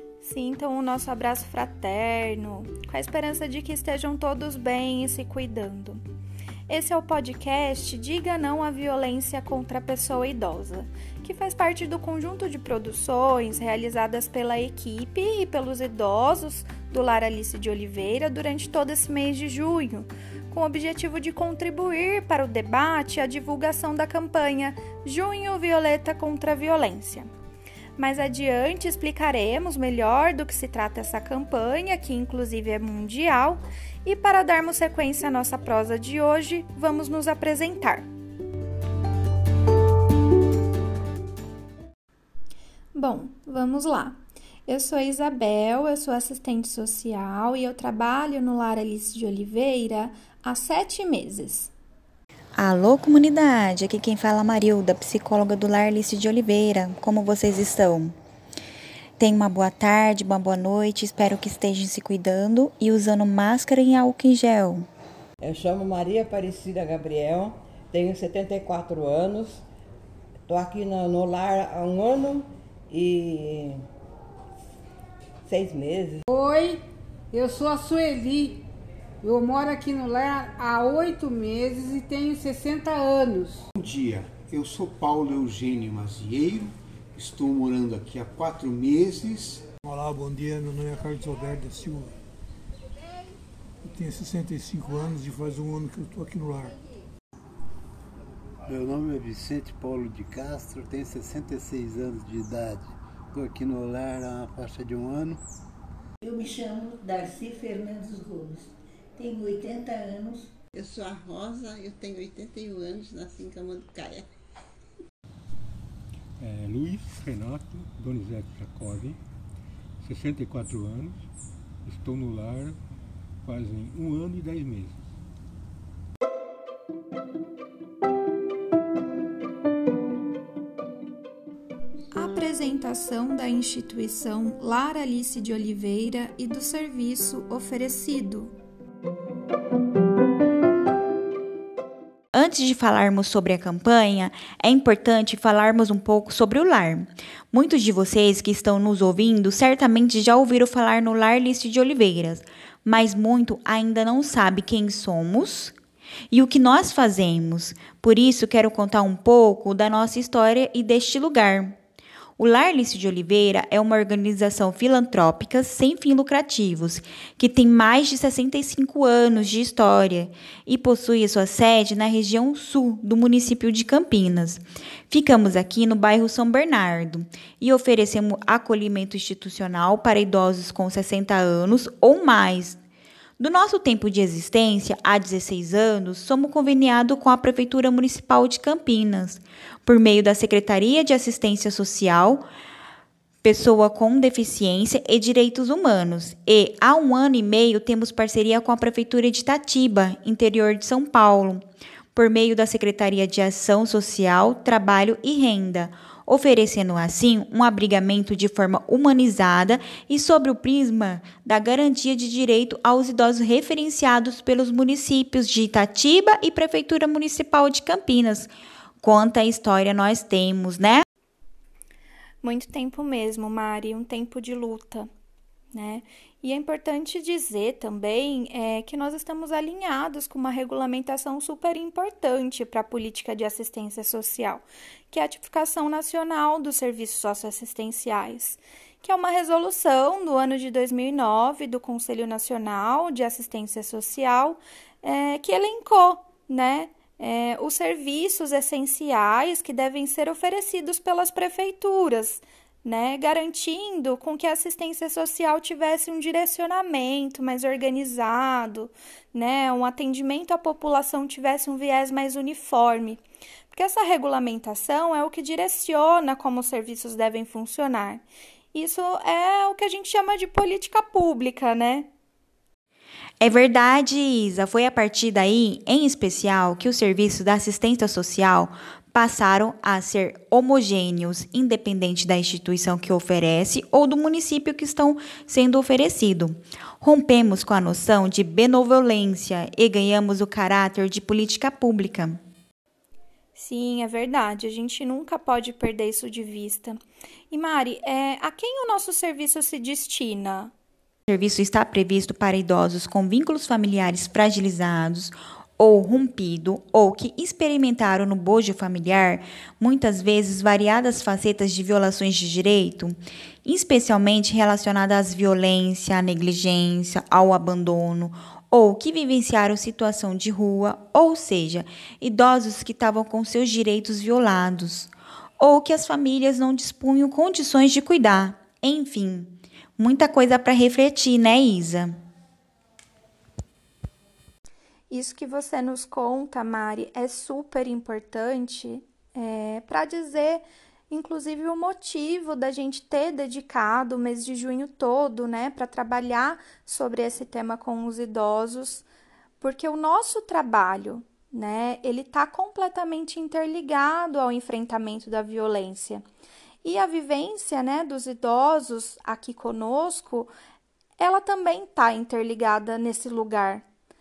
Sintam o nosso abraço fraterno, com a esperança de que estejam todos bem e se cuidando. Esse é o podcast Diga Não à Violência contra a Pessoa Idosa, que faz parte do conjunto de produções realizadas pela equipe e pelos idosos do Lar Alice de Oliveira durante todo esse mês de junho, com o objetivo de contribuir para o debate e a divulgação da campanha Junho Violeta contra a Violência. Mais adiante explicaremos melhor do que se trata essa campanha, que inclusive é mundial, e para darmos sequência à nossa prosa de hoje, vamos nos apresentar. Bom, vamos lá. Eu sou Isabel, eu sou assistente social e eu trabalho no Lar Alice de Oliveira há sete meses. Alô, comunidade! Aqui quem fala é Marilda, psicóloga do Lar Alice de Oliveira. Como vocês estão? Tenham uma boa tarde, uma boa noite. Espero que estejam se cuidando e usando máscara e álcool em gel. Eu chamo Maria Aparecida Gabriel, tenho 74 anos, estou aqui no, no lar há um ano e seis meses. Oi, eu sou a Sueli, eu moro aqui no lar há oito meses e tenho 60 anos. Bom dia, eu sou Paulo Eugênio Mazieiro, estou morando aqui há quatro meses. Olá, bom dia, meu nome é Carlos Alberto da Silva. Eu tenho 65 anos e faz um ano que eu estou aqui no lar. Meu nome é Vicente Paulo de Castro, tenho 66 anos de idade. Estou aqui no lar há uma faixa de um ano. Eu me chamo Darcy Fernandes Gomes tenho 80 anos. Eu sou a Rosa, eu tenho 81 anos, nasci em Camanducaia. É, Luiz Renato Donizete Jacob, 64 anos, estou no lar quase um ano e dez meses. Da instituição Lar Alice de Oliveira e do serviço oferecido. Antes de falarmos sobre a campanha, é importante falarmos um pouco sobre o lar. Muitos de vocês que estão nos ouvindo certamente já ouviram falar no Lar Liste de Oliveiras, mas muito ainda não sabe quem somos e o que nós fazemos. Por isso, quero contar um pouco da nossa história e deste lugar. O Lar Lício de Oliveira é uma organização filantrópica sem fins lucrativos, que tem mais de 65 anos de história e possui sua sede na região sul do município de Campinas. Ficamos aqui no bairro São Bernardo e oferecemos acolhimento institucional para idosos com 60 anos ou mais do nosso tempo de existência, há 16 anos, somos conveniados com a Prefeitura Municipal de Campinas, por meio da Secretaria de Assistência Social, Pessoa com Deficiência e Direitos Humanos. E há um ano e meio temos parceria com a Prefeitura de Itatiba, interior de São Paulo, por meio da Secretaria de Ação Social, Trabalho e Renda oferecendo assim um abrigamento de forma humanizada e sobre o prisma da garantia de direito aos idosos referenciados pelos municípios de Itatiba e Prefeitura Municipal de Campinas. Quanta história nós temos, né? Muito tempo mesmo, Mari, um tempo de luta, né? E é importante dizer também é, que nós estamos alinhados com uma regulamentação super importante para a política de assistência social, que é a Tipificação Nacional dos Serviços Socioassistenciais, que é uma resolução do ano de 2009 do Conselho Nacional de Assistência Social, é, que elencou, né? É, os serviços essenciais que devem ser oferecidos pelas prefeituras, né, garantindo com que a assistência social tivesse um direcionamento mais organizado, né, um atendimento à população tivesse um viés mais uniforme. Porque essa regulamentação é o que direciona como os serviços devem funcionar. Isso é o que a gente chama de política pública, né? É verdade, Isa. Foi a partir daí, em especial, que o serviço da assistência social passaram a ser homogêneos, independente da instituição que oferece ou do município que estão sendo oferecido. Rompemos com a noção de benevolência e ganhamos o caráter de política pública. Sim, é verdade. A gente nunca pode perder isso de vista. E Mari, é, a quem o nosso serviço se destina? O serviço está previsto para idosos com vínculos familiares fragilizados ou rompido ou que experimentaram no bojo familiar muitas vezes variadas facetas de violações de direito, especialmente relacionadas à violência, à negligência, ao abandono ou que vivenciaram situação de rua, ou seja, idosos que estavam com seus direitos violados, ou que as famílias não dispunham condições de cuidar. Enfim, muita coisa para refletir, né, Isa? Isso que você nos conta, Mari, é super importante é, para dizer inclusive o motivo da gente ter dedicado o mês de junho todo, né, para trabalhar sobre esse tema com os idosos, porque o nosso trabalho, né, ele está completamente interligado ao enfrentamento da violência. E a vivência, né, dos idosos aqui conosco, ela também está interligada nesse lugar,